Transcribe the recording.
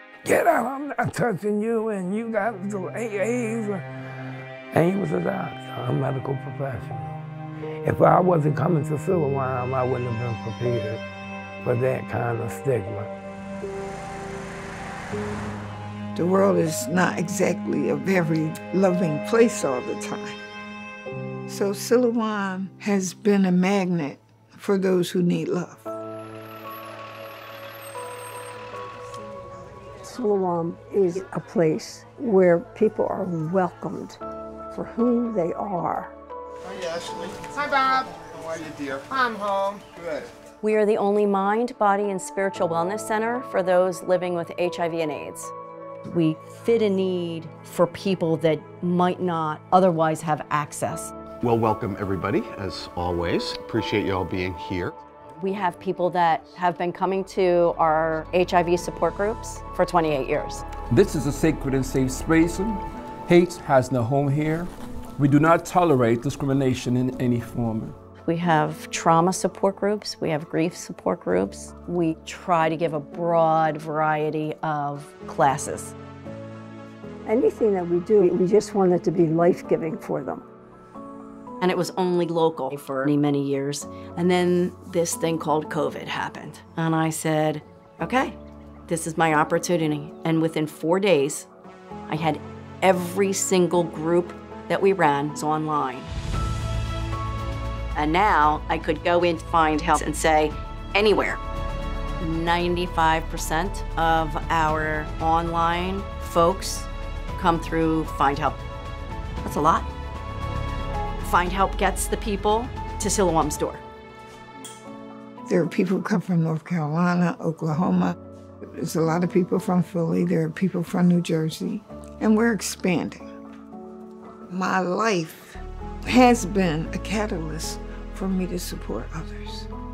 Get out, I'm not touching you and you got AIDS. And he was a doctor, a medical professional. If I wasn't coming to Siloam, I wouldn't have been prepared for that kind of stigma. The world is not exactly a very loving place all the time. So Siloam has been a magnet for those who need love. Siloam is a place where people are welcomed for who they are Hi, Ashley. Hi, Bob. How are you, dear? I'm home. Good. We are the only mind, body, and spiritual wellness center for those living with HIV and AIDS. We fit a need for people that might not otherwise have access. Well, welcome everybody, as always. Appreciate you all being here. We have people that have been coming to our HIV support groups for 28 years. This is a sacred and safe space. Hate has no home here. We do not tolerate discrimination in any form. We have trauma support groups, we have grief support groups. We try to give a broad variety of classes. Anything that we do, we just want it to be life-giving for them. And it was only local for many, many years. And then this thing called COVID happened. And I said, okay, this is my opportunity. And within four days, I had every single group that we ran was online. And now I could go in to find help and say, anywhere. 95% of our online folks come through Find Help. That's a lot. Find Help gets the people to Siloam's door. There are people who come from North Carolina, Oklahoma. There's a lot of people from Philly. There are people from New Jersey. And we're expanding my life has been a catalyst for me to support others.